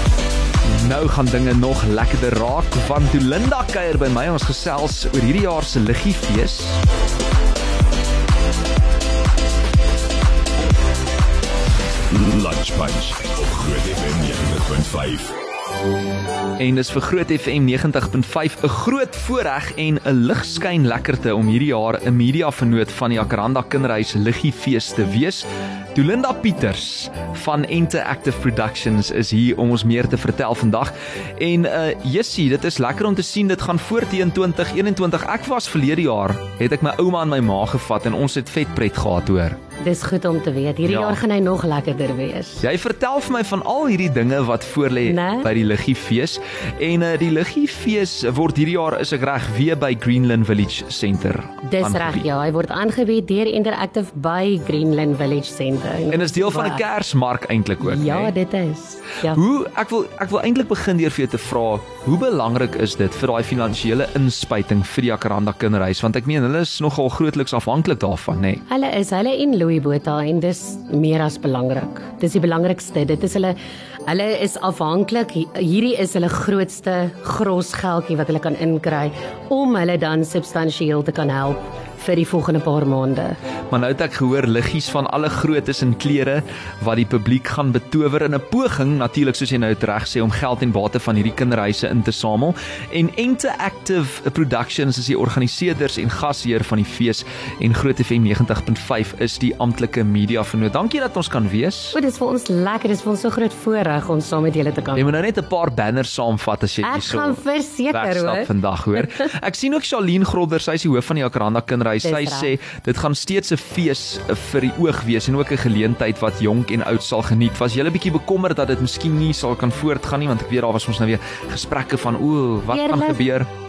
Nou gaan dinge nog lekkerder raak want Olinda kuier by my ons gesels oor hierdie jaar se liggie fees. Lunch Punch op Groot FM 90.5. En dis vir Groot FM 90.5 'n groot voorreg en 'n ligskyn lekkerte om hierdie jaar 'n mediavenoot van die Jacaranda Kinderhuis Liggie Fees te wees. Dolinda Pieters van Interactive Productions is hier om ons meer te vertel vandag. En uh Jessie, dit is lekker om te sien dit gaan voort teen 2021. Ek was verlede jaar het ek my ouma en my ma gevat en ons het vet pret gehad hoor. Dis goed om te weet. Hierdie Ja. ja. jaar gaan hy nog lekkerder wees. Jy vertel vir my van al hierdie dinge wat voorlê Né? by die Liggie Fees en uh, die Liggie Fees word hierdie jaar is ek reg weer by Greenland Village Center. Dis aangebied. reg ja, hy word aangebied deur Interactive by Greenland Village Centre. En is deel van 'n kerk. Kersmark eintlik ook. Ja, né? dit is. Ja. Hoe ek wil ek wil eintlik begin deur vir jou te vra, hoe belangrik is dit vir daai finansiële inspuiting vir die Jacaranda Kinderhuis want ek meen hulle is nogal grootliks afhanklik daarvan, nê? Nee. Hulle is hulle en Louis Botha en dis meer as belangrik. Dis die belangrikste. Dit is hulle hulle is afhanklik. Hi- Hierdie is hulle grootste grosgeldjie wat hulle kan inkry om hulle dan substansieel te kan help vir die volgende paar maande. Maar nou het ek gehoor liggies van alle groottes en klere wat die publiek gaan betower in 'n poging natuurlik soos jy nou dit reg sê om geld en bate van hierdie kinderhuise in te samel. En Interactive Productions is die organiseerders en gasheer van die fees en Groot FM 90.5 is die amptelike media vernoot. Dankie dat ons kan wees. O, dis vir ons lekker. Dis vir ons so groot voorreg om saam met julle te kan Jy moet nou net 'n paar banners saamvat as jy Ek hierso gaan verseker wegstap hoor. vandag hoor. Ek sien ook Shaleen Grobler, sy is die hoof van die Jacaranda Kinderhuis. Dis Sy reg. sê dit gaan steeds 'n fees eh, vir die oog wees en ook 'n geleentheid wat jonk en oud sal geniet. Was jy 'n bietjie bekommerd dat dit miskien nie sal kan voortgaan nie want ek weet daar was ons nou weer gesprekke van o, wat gaan Eerlik? gebeur?